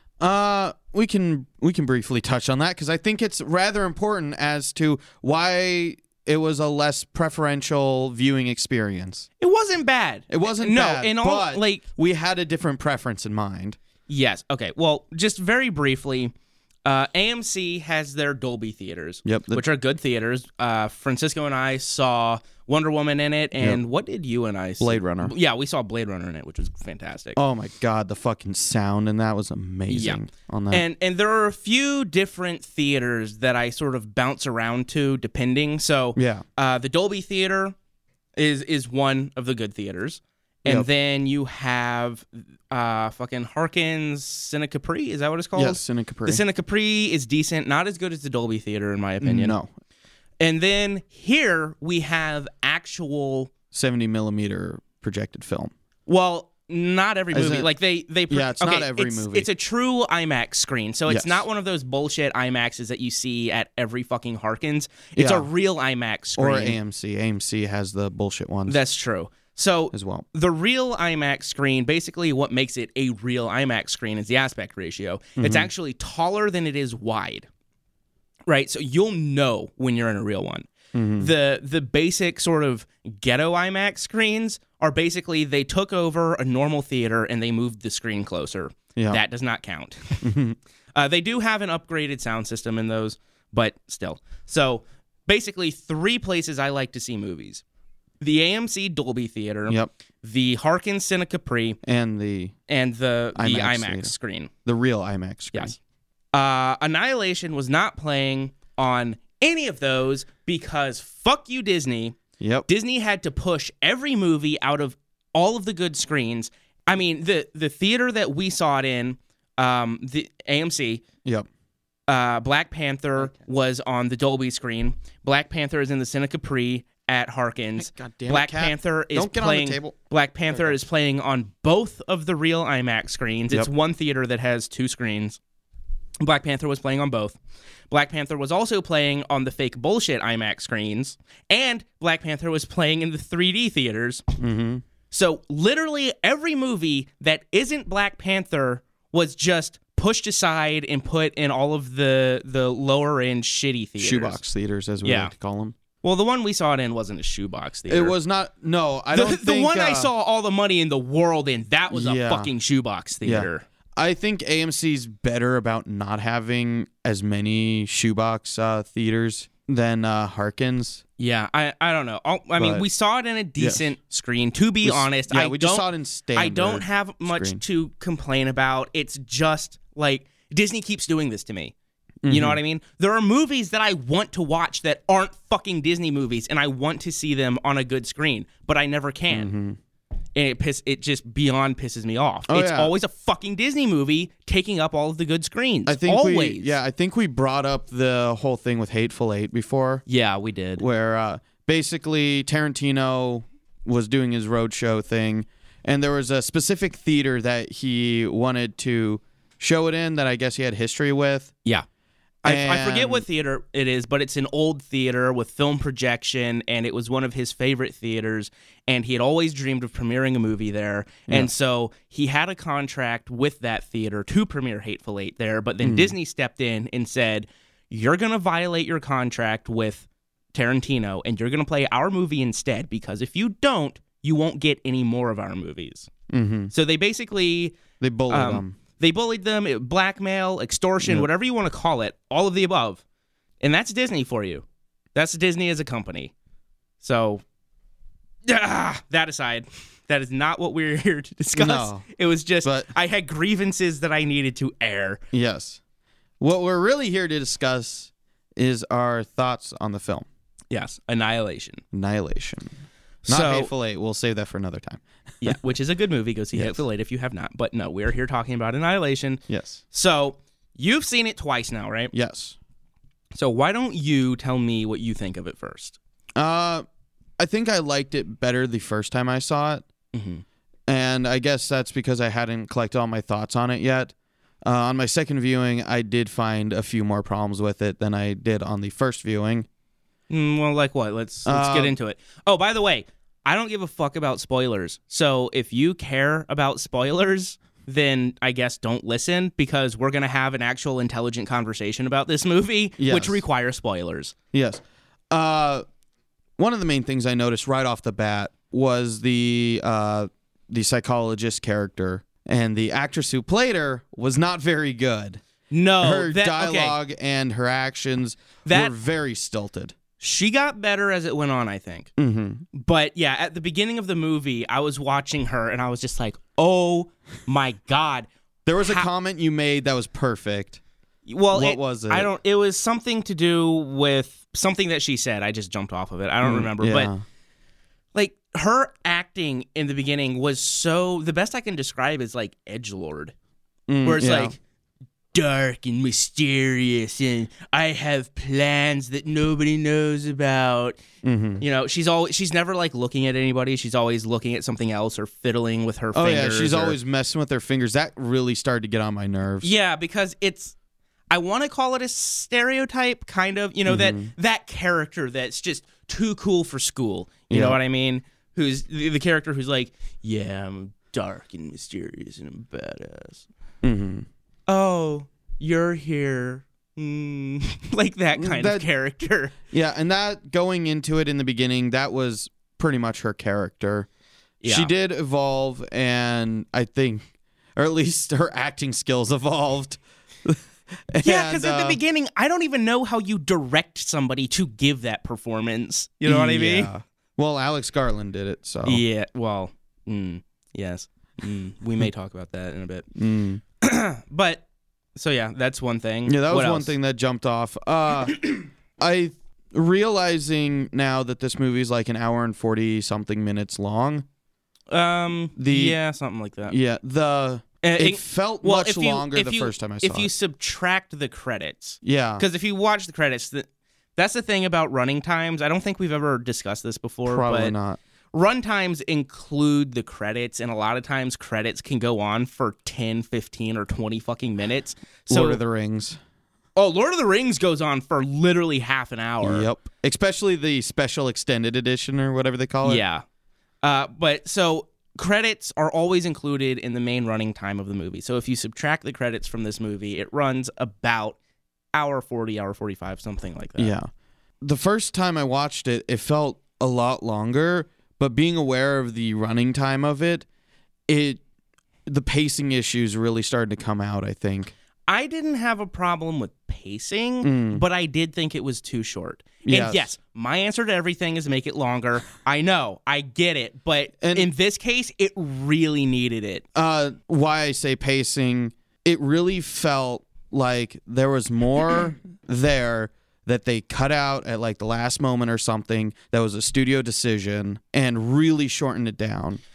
Uh, we can we can briefly touch on that because I think it's rather important as to why it was a less preferential viewing experience. It wasn't bad. It wasn't no, bad, in all but like we had a different preference in mind. Yes. Okay. Well, just very briefly, uh, AMC has their Dolby theaters, Yep, the- which are good theaters. Uh, Francisco and I saw Wonder Woman in it, and what did you and I see? Blade Runner. Yeah, we saw Blade Runner in it, which was fantastic. Oh my god, the fucking sound and that was amazing on that. And and there are a few different theaters that I sort of bounce around to depending. So Yeah. uh, the Dolby Theater is is one of the good theaters. And Yep. then you have uh, fucking Harkins Cine Capri. Is that what it's called? yes, Cine Capri. Mm. The Cine Capri is decent, not as good as the Dolby Theater, in my opinion. no, And then here we have actual, seventy millimeter projected film. well, not every As movie. in- like they, they, pro- Yeah, it's not okay, every it's- movie. It's a true IMAX screen, so it's Yes. not one of those bullshit IMAXes that you see at every fucking Harkins. It's a Yeah. real IMAX Or screen. AMC. AMC has the bullshit ones That's true. So as well. the real IMAX screen, basically, what makes it a real IMAX screen is the aspect ratio. It's actually taller than it is wide, right? So you'll know when you're in a real one. The the basic sort of ghetto IMAX screens are basically they took over a normal theater and they moved the screen closer. Yeah. That does not count. uh, they do have an upgraded sound system in those, but still. So basically, three places I like to see movies: the AMC Dolby Theater Yep. the Harkins Cine Capri And the and the the IMAX IMAX theater. screen. the real IMAX screen. Yes. Uh, Annihilation was not playing on any of those because fuck you Disney. Yep. Disney had to push every movie out of all of the good screens. I mean, the the theater that we saw it in, um, the AMC, yep. uh, Black Panther was on the Dolby screen. Black Panther is in the Cine Capri. at Harkins. God damn it, Black Kat. Panther is Don't get on the playing. table. Black Panther is playing on both of the real IMAX screens. It's Yep. one theater that has two screens. Black Panther was playing on both. Black Panther was also playing on the fake bullshit IMAX screens, and Black Panther was playing in the 3D theaters. Mm-hmm. So literally every movie that isn't Black Panther was just pushed aside and put in all of the the lower end shitty theaters. Shoebox theaters, as we Yeah. like to call them. Well, the one we saw it in wasn't a shoebox It theater. was not. No, I the, don't. the think, one I uh, saw all the money in the world in. That was Yeah. a fucking shoebox theater. I think AMC's better about not having as many shoebox uh, theaters than uh, Harkins. Yeah, I, I don't know. I'll- I mean, But- we saw it in a decent screen. To be We s- honest, yeah, I we don't, just saw it in standard. I don't have much screen. to complain about. It's just like Disney keeps doing this to me. Mm-hmm. You know what I mean? There are movies that I want to watch that aren't fucking Disney movies, and I want to see them on a good screen, but I never can. And it piss it just beyond pisses me off. Mm-hmm. Oh, it's yeah. always a fucking Disney movie taking up all of the good screens. I think always. We, yeah, I think we brought up the whole thing with Hateful Eight before, Yeah, we did. where uh, basically Tarantino was doing his roadshow thing, and there was a specific theater that he wanted to show it in that I guess he had history with. Yeah. I, I forget And- what theater it is, but it's an old theater with film projection, and it was one of his favorite theaters. And he had always dreamed of premiering a movie there. And so he had a contract with that theater to premiere Hateful Eight there. But then Hmm. Disney stepped in and said, You're going to violate your contract with Tarantino, and you're going to play our movie instead, because if you don't, you won't get any more of our movies. Mm-hmm. So they basically They bullied um, him. They bullied them, it- blackmail, extortion, whatever you want to call it, all of the above. And that's Disney for you. That's Disney as a company. So, ah, that aside, that is not what we're here to discuss. No. it was just But- I had grievances that I needed to air. Yes. What we're really here to discuss is our thoughts on the film Yes, Annihilation. Annihilation. Not So- Hateful Eight. We'll save that for another time. Yeah, which is a good movie. Go see it for late if you have not. But no, we're here talking about Annihilation. Yes. So, you've seen it twice now, right? Yes. So, why don't you tell me what you think of it 1st Uh, I think I liked it better the first time I saw it, Mm-hmm. and I guess that's because I hadn't collected all my thoughts on it yet. Uh, on my second viewing, I did find a few more problems with it than I did on the first viewing. Mm, well, like what? Let's let's get Uh, into it. Oh, by the way, I don't give a fuck about spoilers. So if you care about spoilers, then I guess don't listen because we're gonna have an actual intelligent conversation about this movie, which Yes. requires spoilers. Yes. Uh, one of the main things I noticed right off the bat was the uh, the psychologist character and the actress who played her was not very good. No, Her Oh, that, okay. dialogue and her actions That- were very stilted. She got better as it went on, I think. Mm-hmm. But yeah, at the beginning of the movie, I was watching her and I was just like, "Oh my god." There was a comment you made that was perfect. Well, What was it? I don't. It was something to do with something that she said. I just jumped off of it. I don't remember, but Mm, Yeah. like her acting in the beginning was so the best I can describe is like edge lord, Mm, where it's yeah. like dark and mysterious, and I have plans that nobody knows about. Mhm. You know, she's always she's never like looking at anybody. She's always looking at something else or fiddling with her. Oh yeah, fingers she's or- always messing with her fingers. That really started to get on my nerves. Yeah, because it's I want to call it a stereotype kind of, you know, Mm-hmm. that that character that's just too cool for school. You know Yeah. what I mean? Who's the, the character who's like, "Yeah, I'm dark and mysterious and I'm badass." Mhm. Oh, you're here. Mm. like that kind of That- character. Yeah, and that going into it in the beginning, that was pretty much her character. She Yeah. did evolve, and I think, or at least her acting skills evolved. Yeah, And, because at uh, the beginning, I don't even know how you direct somebody to give that performance. You know what I mean? yeah. Well, Alex Garland did it, so. Yeah. Well, mm, yes. Mm, we may talk about that in a bit. Mm. But so yeah, that's one thing. Yeah, that was What one else? thing that jumped off. Uh, I realizing now that this movie is like an hour and 40 something minutes long. Um, the The- yeah, something like that. Yeah, the Uh, it, it- felt well, much if you- longer if the you- first time I saw If you it. subtract the credits, Yeah. because if you watch the credits, the, That's the thing about running times. I don't think we've ever discussed this before, Probably but not. run times include the credits and a lot of times credits can go on for 10, 15 or 20 fucking minutes. So Lord of the Rings. Oh, Lord of the Rings goes on for literally half an hour. Yep. Especially the special extended edition or whatever they call it. Yeah. Uh, but so credits are always included in the main running time of the movie. So if you subtract the credits from this movie, it runs about hour 40, hour 45, something like that. Yeah. The first time I watched it, it felt a lot longer, but being aware of the running time of it, it the pacing issues really started to come out, I think. I didn't have a problem with pacing, but I did think it was too short. Mm. Yes. And yes, my answer to everything is make it longer. I know, I get it, but And- in this case, it really needed it. Uh why I say pacing, it really felt like there was more there that they cut out at like the last moment or something that was a studio decision and really shortened it down.